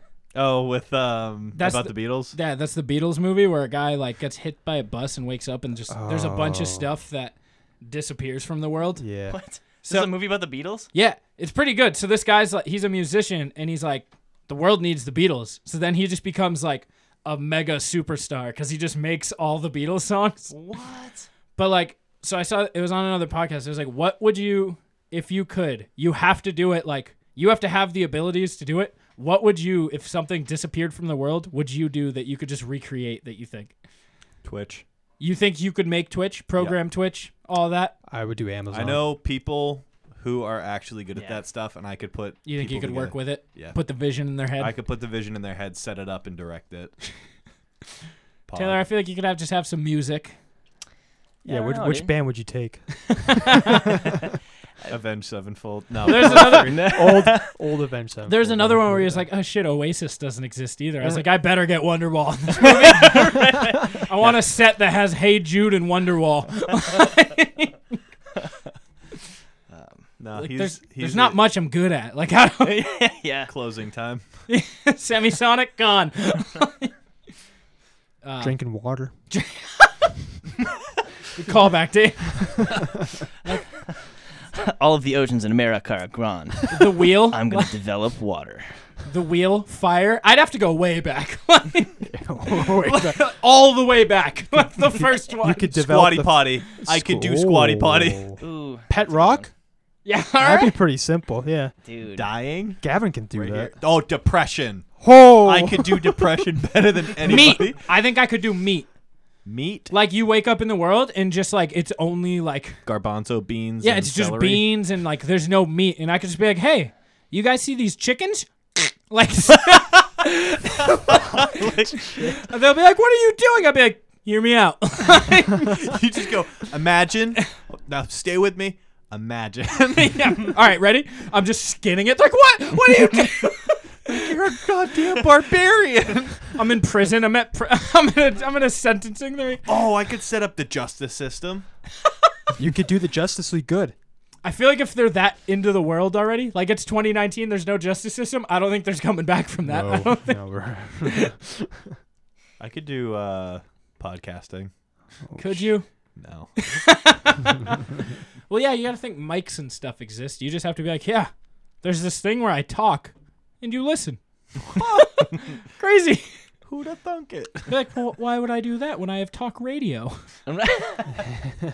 oh, with um That's about the- the, Beatles. yeah, that's the Beatles movie where a guy like gets hit by a bus and wakes up and just there's a bunch Oh. of stuff that disappears from the world. Yeah. What? Is So- this a movie about the Beatles? Yeah, it's pretty good. So this guy's like he's a musician and he's like the world needs the Beatles. So then he just becomes like a mega superstar cuz he just makes all the Beatles songs. What? But like so I saw it was on another podcast. It was like what would you if you could? You have to do it like you have to have the abilities to do it. What would you if something disappeared from the world? Would you do that you could just recreate that you think? Twitch. You think you could make Twitch, program Twitch, all that? I would do Amazon. I know people who are actually good at that stuff, and I could put. You think you people could work together. with it? Yeah. Put the vision in their head. I could put the vision in their head, set it up, and direct it. Pod. Taylor, I feel like you could have just have some music. I Yeah. don't Which, know, which dude. band would you take? Avenge Sevenfold. No, There's Paul another- Green. old, old Avenged Sevenfold. There's another one where Who he's would like, "Oh shit, Oasis doesn't exist either." I was Yeah. like, "I better get Wonderwall." in this movie." I want a set that has Hey Jude and Wonderwall. No, Like, Uh, he's, there's he's there's a- not much I'm good at. Like, I don't, yeah. closing time. semisonic gone. Uh, Drinking water. Callback day. All of the oceans in America are gone. The wheel? I'm going to develop water. the wheel, fire. I'd have to go way back. Like, way back. All the way back. the first one. You could develop Squatty the- potty. I could do squatty potty. Ooh, Pet rock. Yeah, that'd be pretty simple. Yeah. dude. Dying? Gavin can do Right that. here. Oh, depression. Oh, I could do depression better than anybody. meat. I think I could do meat. Meat? Like you wake up in the world and just like it's only like Garbanzo beans. yeah, and it's just celery. beans and like there's no meat, and I could just be like, hey, you guys see these chickens? like they'll be like, what are you doing? I'll be like, hear me out. you just go, imagine. Now stay with me. Imagine. Yeah. All right, ready? I'm just skinning it. Like what? What are you doing? You're a goddamn barbarian. I'm in prison. I'm at. Pr- I'm in. A, I'm in a sentencing. Thing. Oh, I could set up the justice system. you could do the Justice League good. I feel like if they're that into the world already, like it's 2019, there's no justice system. I don't think there's coming back from that. I don't think. I could do uh, podcasting. Could you? No. Well, yeah, you got to think mics and stuff exist. You just have to be like, yeah, there's this thing where I talk and you listen. Crazy. Who'd have thunk it? Be like, well, why would I do that when I have talk radio?